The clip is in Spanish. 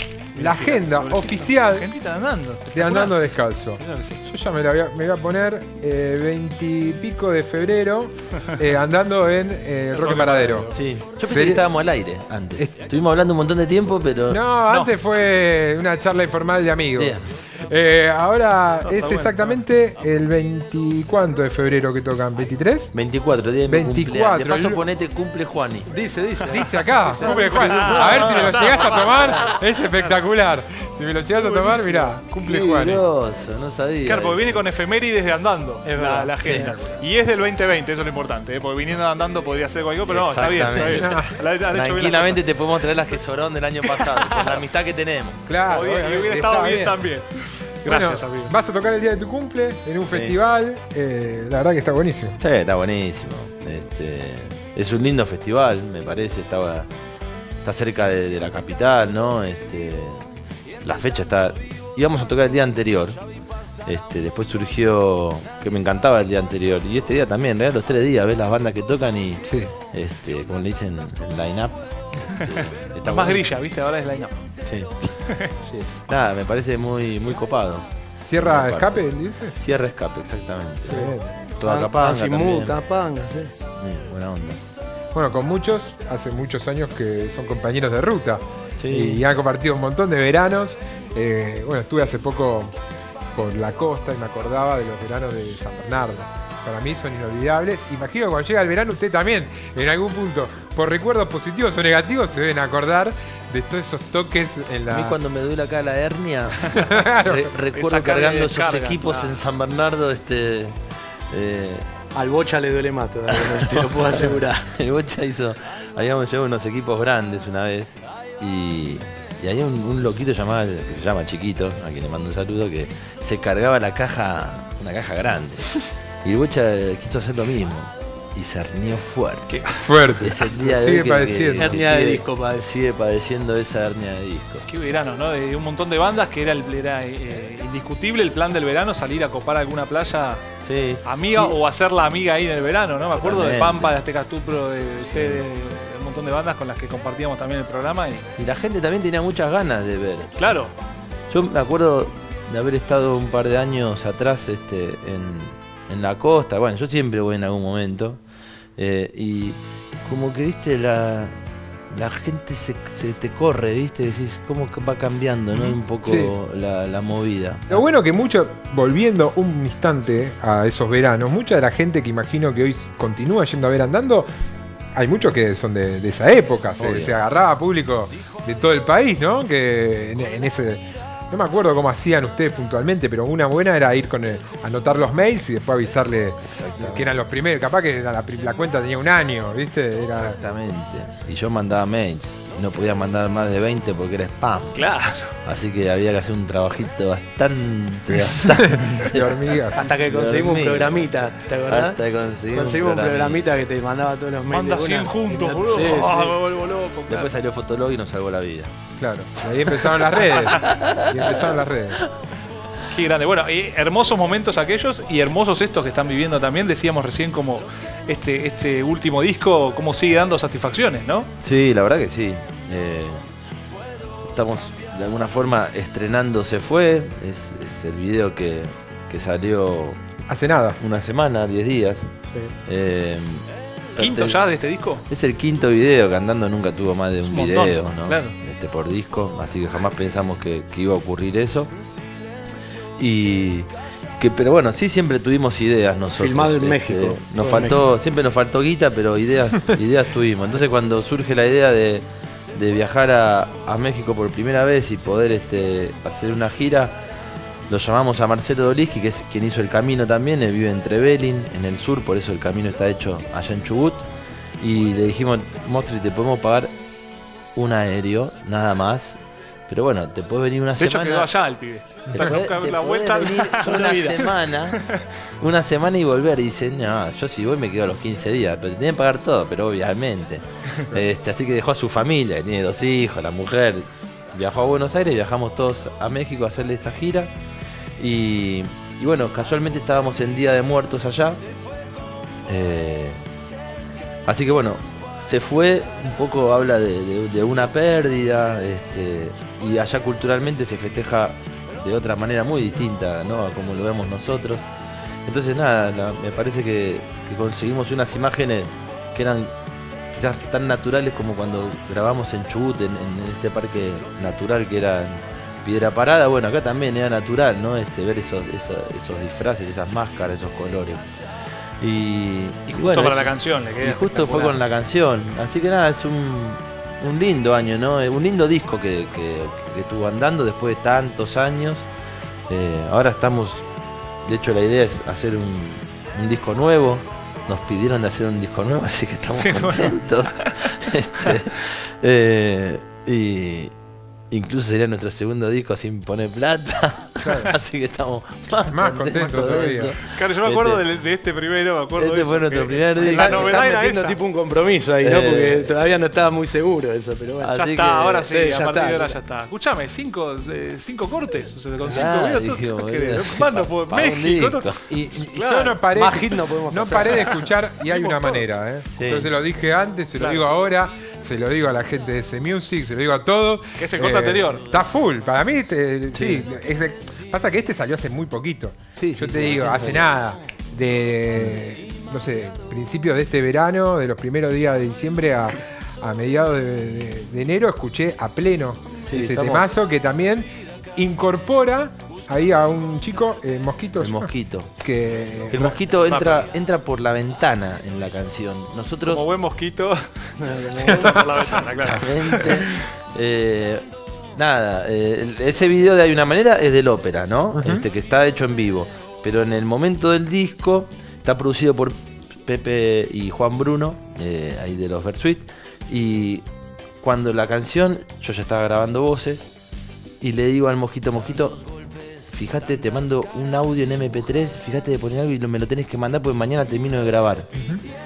La agenda oficial Gentita andando. de Andando Descalzo. Claro que sí. Yo ya me la voy a, me voy a poner eh, 20 y pico de febrero eh, andando en eh, Roque Paradero. Sí, yo pensé que estábamos al aire antes. Estuvimos hablando un montón de tiempo, pero. No, antes fue una charla informal de amigos. Bien. Eh, ahora es bueno, exactamente el 20 cuánto de febrero que tocan, ¿23? 24, día de mi 24, cumpleaños. De paso ponete cumple Juani. Dice, dice. Dice acá, cumple Juan. A ver si me lo llegás a tomar, es espectacular. Si me lo llegás a tomar, mirá, cumple Juan. groso, no sabía. Claro, porque viene con efemérides de andando es la, la agenda. Y es del 2020, eso es lo importante, ¿eh? porque viniendo andando podría ser cualquier cosa, pero no, está bien. Está bien. La- Tranquilamente te podemos traer las que sobraron del año pasado, con la amistad que tenemos. Claro, hubiera estado bien, también. Gracias, Bueno, amigo. Vas a tocar el día de tu cumple en un festival. eh, la verdad que está buenísimo. Sí, está buenísimo. Este, es un lindo festival, me parece. Estaba, está cerca de, de la capital, ¿no? Este, la fecha está. Íbamos a tocar el día anterior. Este, después surgió que me encantaba el día anterior. Y este día también, realidad, los tres días, ves las bandas que tocan y. Sí. Este, como le dicen, el line-up. Este, está Es más grilla, ¿viste? Ahora es line-up. Sí. Sí. Nada, me parece muy, muy copado. Cierra Aparte. escape, dice. Cierra escape, exactamente. Bien. Toda capanga Asimú, también. Capanga, sí. Sí, buena onda. Bueno, con muchos, hace muchos años que son compañeros de ruta. Sí. Y han compartido un montón de veranos. Eh, bueno, estuve hace poco por la costa y me acordaba de los veranos de San Bernardo. Para mí son inolvidables. Imagino que cuando llega el verano usted también, en algún punto, por recuerdos positivos o negativos, se deben acordar de todos esos toques en la... A mí cuando me duele acá la hernia, Claro. re- recuerdo cargando de esos equipos claro. en San Bernardo, este eh, Al Bocha le duele más todavía, te lo puedo asegurar. el Bocha hizo, habíamos llevado unos equipos grandes una vez y, y había un, un loquito llamado, que se llama Chiquito, a quien le mando un saludo, que se cargaba la caja, una caja grande. Y el Bocha quiso hacer lo mismo y se hernió fuerte. Fuerte. Es el día de Sigue hoy que- padeciendo. que Hernia de sigue- disco padece. Sigue padeciendo esa hernia de disco. Qué verano, ¿no? De un montón de bandas que era, el, era eh, indiscutible el plan del verano, salir a copar alguna playa Sí. amiga o hacerla amiga ahí en el verano, ¿no? Me acuerdo de. Pampa, de Azteca Stupro, de ustedes, de un montón de bandas con las que compartíamos también el programa. Y Y la gente también tenía muchas ganas de ver. claro, Yo me acuerdo de haber estado un par de años atrás este, en, en la costa. Bueno, yo siempre voy en algún momento. Eh, y como que, viste, la, la gente se, se te corre, viste, decís, cómo que va cambiando, ¿no? Un poco Sí. la, la movida. Lo bueno que mucho, volviendo un instante a esos veranos, mucha de la gente que imagino que hoy continúa yendo a ver andando, hay muchos que son de, de esa época, se, agarraba público de todo el país, ¿no? Que en, en ese. No me acuerdo cómo hacían ustedes puntualmente, pero una buena era ir con el- anotar los mails y después avisarle que eran los primeros. Capaz que la, cuenta tenía un año, ¿viste? Era, Exactamente. Y yo mandaba mails. No podía mandar más de 20 porque era spam. claro. Así que había que hacer un trabajito bastante, bastante de hormigas. Hasta que conseguimos un programita, ¿te acordás? Hasta que conseguimos Conseguimos un programita. programita que te mandaba todos los mails. Manda de 100 una. juntos, boludo. sí. Ah, me vuelvo loco. claro. Después salió Fotolog y nos salvó la vida. Claro. Y ahí empezaron las redes. Y empezaron las redes. Qué grande. Bueno, y hermosos momentos aquellos y hermosos estos que están viviendo también. Decíamos recién como este, este último disco, cómo sigue dando satisfacciones, ¿no? Sí, la verdad que sí. Eh, estamos de alguna forma estrenando se fue. Es, es el video que, que salió Hace nada. una semana, 10 días. Eh, ¿Quinto ya de este disco? Es el quinto video, que andando nunca tuvo más de un, un montón, video, ¿no? claro. Este por disco, así que jamás pensamos que, que iba a ocurrir eso. Y que, pero bueno, sí siempre tuvimos ideas nosotros. este, Filmado en México, todo Nos faltó, siempre nos faltó guita, pero ideas, ideas tuvimos. Entonces cuando surge la idea de, de viajar a, a México por primera vez y poder este, hacer una gira, lo llamamos a Marcelo Doliski, que es quien hizo el camino también, él vive en Trevelin, en el sur, por eso el camino está hecho allá en Chubut. Y le dijimos, Mostri, te podemos pagar un aéreo, nada más. Pero bueno, te puedes venir una De hecho, semana. quedó allá el pibe. Te con te la vuelta. venir una vida. semana, una semana y volver. Y dice, no, yo si voy me quedo a los 15 días, pero te tienen que pagar todo, pero obviamente. Este, así que dejó a su familia, tiene dos hijos, la mujer. Viajó a Buenos Aires, viajamos todos a México a hacerle esta gira. Y, y bueno, casualmente estábamos en Día de Muertos allá. Eh, así que bueno, se fue, un poco habla de, de- de una pérdida, este, y allá culturalmente se festeja de otra manera muy distinta ¿no? a como lo vemos nosotros. Entonces nada, la- me parece que, que conseguimos unas imágenes que eran quizás tan naturales como cuando grabamos en Chubut, en, en este parque natural que era Piedra Parada. Bueno, acá también era natural, ¿no? Este, ver esos, esos, esos disfraces, esas máscaras, esos colores. Y, Y justo bueno, para es- la canción le queda y justo fue con la canción. Así que nada, es un, un lindo año, ¿no? Eh, Un lindo disco que, que- que estuvo andando después de tantos años. Eh, ahora estamos, de hecho la idea es hacer un, un disco nuevo. Nos pidieron de hacer un disco nuevo, así que estamos contentos. Este, eh, y incluso sería nuestro segundo disco sin poner plata. así que estamos más, Más contentos contentos de todavía. eso. Claro, yo me acuerdo Este- de, de este primero, me acuerdo Este de eso, fue nuestro primer disco. La novedad era esa. tipo un compromiso ahí, ¿no? Eh. Porque todavía no estaba muy seguro eso, pero bueno. Ya Así está, que- ahora sí, sí, a ya partir está, de ahora ya está. Escuchame, cinco, eh, cinco cortes, o sea, con cinco un México. ¿tú? Y, y Claro. yo no paré, Más hit no podemos no hacer. paré de escuchar y hay una manera. ¿eh? Yo se lo dije antes, se lo digo ahora, se lo digo a la gente de ese Music, se lo digo a todos. Que es el corte anterior. Está full. Para mí, sí. es de- pasa que este salió hace muy poquito. Sí, Yo sí, te sí, digo, hace nada. De, no sé, principios de este verano, de los primeros días de diciembre a, a mediados de, de- de enero, escuché a pleno Sí, ese estamos- temazo que también incorpora ahí a un chico, eh, Mosquito. El mosquito. Que El mosquito entra, entra por la ventana en la canción. Nosotros, Como buen mosquito, entra por la ventana, claro. Exactamente. Eh, nada, eh, ese video de Hay una manera es del ópera, ¿no? este, que está hecho en vivo. Pero en el momento del disco está producido por Pepe y Juan Bruno, eh, ahí de los Versuit. Y cuando la canción, yo ya estaba grabando voces, y le digo al mosquito, mosquito, fíjate, te mando un audio en MP3, fíjate de poner algo y lo- me lo tenés que mandar porque mañana termino de grabar.